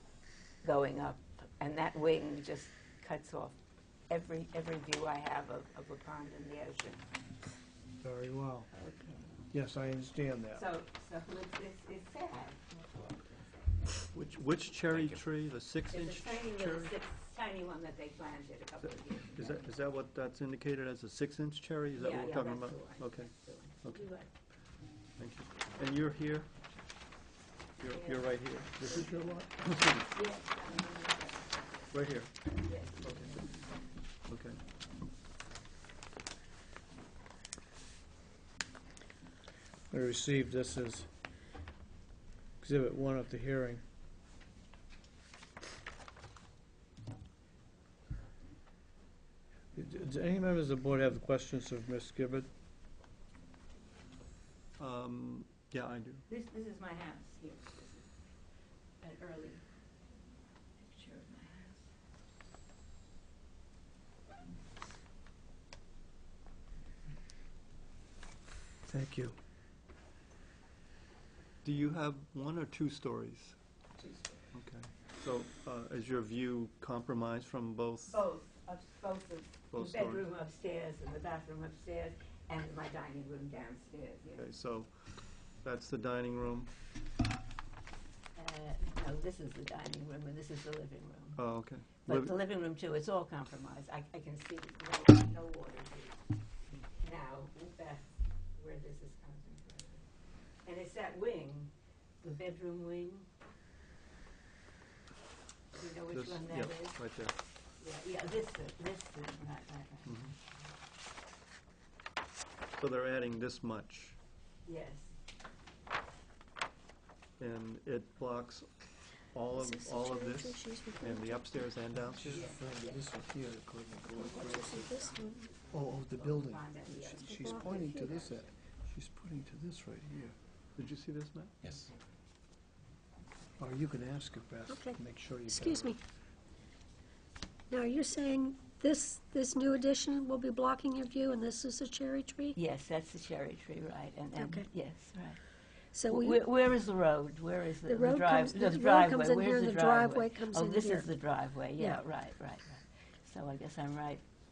going up, and that wing just cuts off every, every view I have of, of the pond and the ocean. Very well. Yes, I understand that. So, so it's, it's, it's sad. Which, which cherry Thank you. tree, the It's six-inch a tiny little, cherry? six, tiny one that they planted a couple of years ago. Is that, is that what that's indicated as a six-inch cherry? Is that Yeah, what we're yeah, talking that's about? the one, Okay, that's the one. okay, You were- thank you. And you're here? You're, Yeah. you're right here. This is your lot? yes, I remember Right here, that, yes. okay. I received this as exhibit one at the hearing. Do- Do any members of the board have questions of Ms. Gibbard? Um, yeah, I do. This, this is my house here. This is an early picture of my house. Thank you. Do you have one or two stories? Both, Okay, so, uh, is your view compromised from both, of, both of, both stories? the bedroom upstairs and the bathroom upstairs and my dining room downstairs, yes. Okay, so, that's the dining room, Uh, no, this is the dining room and this is the living room. oh, okay. But Liv- the living room too, it's all compromised. I, I can see no, no water here. Now, that's where this is concentrated. And it's that wing, the bedroom wing. Do you know which this- one yeah, that is? Right there. Yeah, yeah, this, is- this, is right, right, right. Mhm. So they're adding this much, Yes, and it blocks all of, all of this, and the upstairs and downstairs? Yeah. This one here, according to what Grace is- This one, Oh, oh, the building. on that, yes. She- She's pointing to this, at- she's pointing to this right here. Did you see this, Matt? Yes. Or you can ask her, Beth, Okay. make sure you. got excuse it. me. Now, you're saying this, this new addition will be blocking your view, and this is a cherry tree? Yes, that's the cherry tree, right, and, and, Okay. yes, right. So we, Where, where is the road? Where is the The the road drive? comes- The the road driveway, comes in here where's and the the driveway? driveway comes Oh, in this here. is the driveway, yeah, Yeah. right, right, right. So I guess I'm right,